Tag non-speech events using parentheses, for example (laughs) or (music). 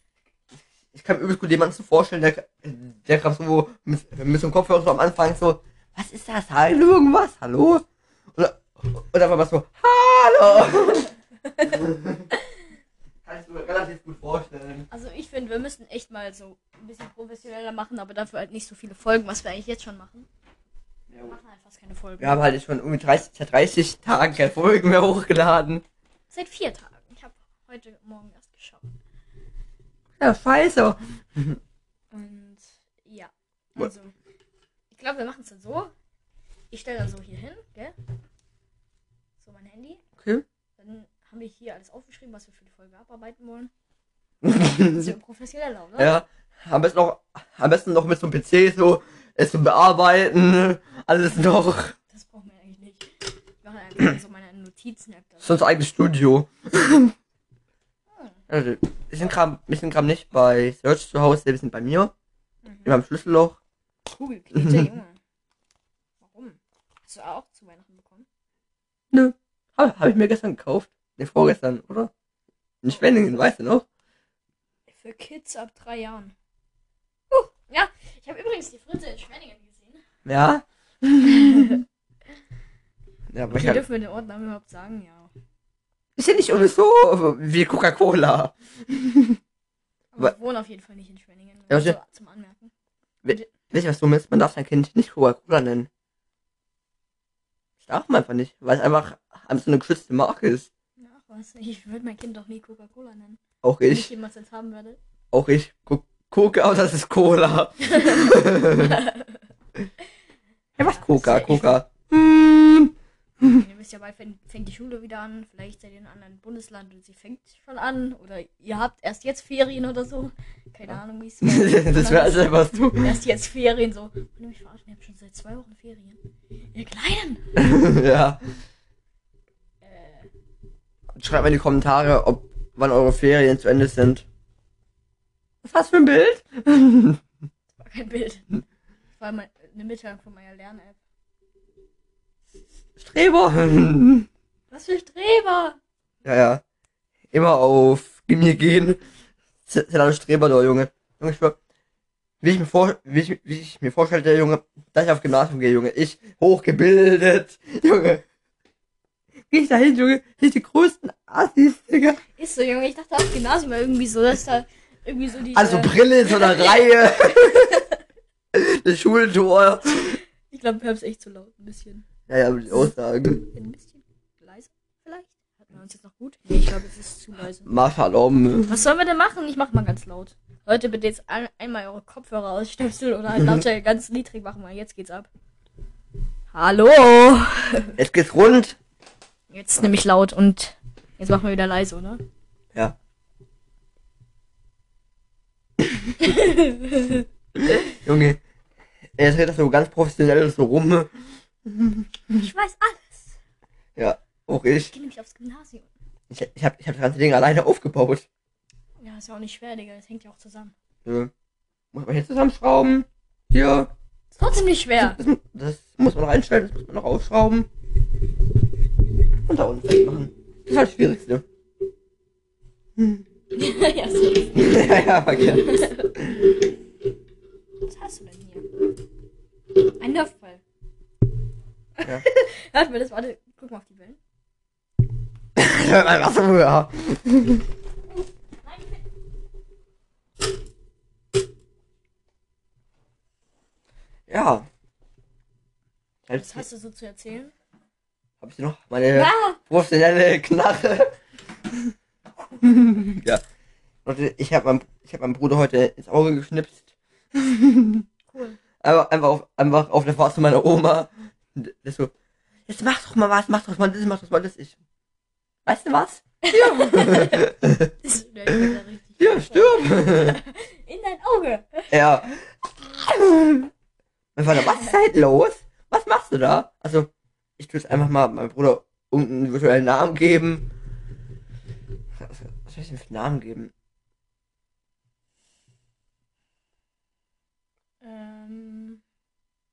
Ich kann mir übelst gut jemanden so vorstellen, der, der gerade so mit, mit so einem Kopfhörer so am Anfang so, was ist das? Hallo, irgendwas? Hallo? Oder, oder einfach mal so, hallo! (laughs) Kannst du mir relativ gut vorstellen. Also ich finde, wir müssen echt mal so ein bisschen professioneller machen, aber dafür halt nicht so viele Folgen, was wir eigentlich jetzt schon machen. Ja, Wir gut. machen halt fast keine Folgen. Wir haben halt schon um 30, seit 30 Tagen keine Folgen mehr hochgeladen. Seit vier Tagen. Ich habe heute Morgen erst geschaut. Ja, scheiße. Und ja, Wo- also ich glaube, wir machen es dann so. Ich stelle dann so hier hin, gell? So mein Handy. Okay. Dann haben wir hier alles aufgeschrieben, was wir für die Folge abarbeiten wollen. Das ist ja. ja professioneller, oder? (laughs) Ja, am besten noch, am besten noch mit so einem PC so, es zum Bearbeiten, alles noch. Das brauchen wir eigentlich nicht. Ich mache einfach so meine Notizen-App. da. Sonst eigenes Studio. (laughs) Also, wir sind gerade wir sind gerade nicht bei Search zu Hause, wir sind bei mir. Mhm. In meinem Schlüsselloch. (laughs) Kugelknete, Junge. Warum? Hast du auch zu Weihnachten bekommen? Nö. Habe hab ich mir gestern gekauft. Ne, vorgestern, oder? In Schwenningen, weißt du noch? Für Kids ab drei Jahren. Uh, ja, ich habe übrigens die Fritze in Schwenningen gesehen. (laughs) Ja. ja, aber ich Die hab, dürfen wir den Ortnamen überhaupt sagen, ja. ist ja nicht unbedingt so wie Coca-Cola. Aber ich wohne auf jeden Fall nicht in Schwenningen. Ja, also, ja. zum Anmerken. Weißt du, was dumm ist? Man darf sein Kind nicht Coca-Cola nennen. Das darf man einfach nicht, weil es einfach, einfach so eine geschützte Marke ist. Ach was, ich würde mein Kind doch nie Coca-Cola nennen. Auch Wenn ich ich, jemals jetzt haben (laughs) werde. auch ich. Guck, Coca, das ist Cola. (laughs) ja, was Coca, Coca. Hm. (laughs) Ihr wisst ja bald, fängt, fängt die Schule wieder an. Vielleicht seid ihr in einem anderen Bundesland und sie fängt schon an. Oder ihr habt erst jetzt Ferien oder so. Keine Ahnung, (laughs) wie es das wäre also was du. Erst jetzt Ferien so. Wenn mich verarschen, ihr habt schon seit zwei Wochen Ferien. Ihr (laughs) Kleinen! ja. Äh. Schreibt mir in die Kommentare, ob wann eure Ferien zu Ende sind. Was hast du für ein Bild? (laughs) War kein Bild. Das war mal eine Mitteilung von meiner Lern-App. Streber. Was für Streber! (laughs) Ja, ja. Immer auf gib mir gehen. Sind alle Streber da, Junge. Junge, ich schwör, wie ich mir vor, wie ich, wie ich mir vorstellte, Junge, dass ich auf Gymnasium gehe, Junge. Ich, hochgebildet, (laughs) Junge. Geh ich da hin, Junge, sind die größten Assis, Digga. Ist so, Junge, ich dachte auf Gymnasium war irgendwie so, dass da irgendwie so die. Also Brille in so einer Reihe. (laughs) Das Schultor. ich glaube, wir haben es echt zu laut. Ein bisschen. Ja, ja, mit den Aussagen. Ein bisschen leiser vielleicht? Hat man uns jetzt noch gut? Nee, ich glaube, es ist zu leise. Marschall um. Was sollen wir denn machen? Ich mach mal ganz laut. Leute, bitte jetzt ein, einmal eure Kopfhörer ausstöpseln oder halt Lautstärke ganz niedrig machen, weil jetzt geht's ab. Hallo! Jetzt geht's rund. Jetzt nämlich laut und jetzt machen wir wieder leise, oder? Ja. Junge. Jetzt redet das so ganz professionell so rum. ne? Ich weiß alles. Ja, auch Ich ich. gehe nämlich aufs Gymnasium. Ich, ich habe ich hab das ganze Ding alleine aufgebaut. Ja, ist ja auch nicht schwer, Digga. Das hängt ja auch zusammen. Ja. Muss man hier zusammenschrauben. Hier. Ist trotzdem nicht (laughs) schwer. Das, das muss man noch einstellen, das muss man noch aufschrauben. Und da unten fest machen. Das ist halt das Schwierigste. ja, so. ja, (laughs) ja, verkehrt. Was hast du denn hier? Ein Nerfball. Ja. (laughs) Warte mal, das warte. Guck mal auf die Wellen. Mein Wasser, ja. Ja. Was Jetzt hast du so zu erzählen? Ah, hab ich noch meine professionelle Knarre. ja. Leute, ich hab meinem, ich hab meinem Bruder heute ins Auge geschnipst. Cool. Einfach, einfach, auf, einfach auf der Fahrt zu meiner Oma. Und Das so, jetzt mach doch mal was, mach doch mal das, mach doch mal das. Ich, weißt du was? (laughs) Das ist der ist ja richtig. Ja, stirb. In dein Auge. (laughs) ja. Mein Vater, was ist da halt los? Was machst du da? Also, ich tue es einfach mal meinem Bruder irgendeinen virtuellen Namen geben. Was was soll ich denn für einen Namen geben? Ähm.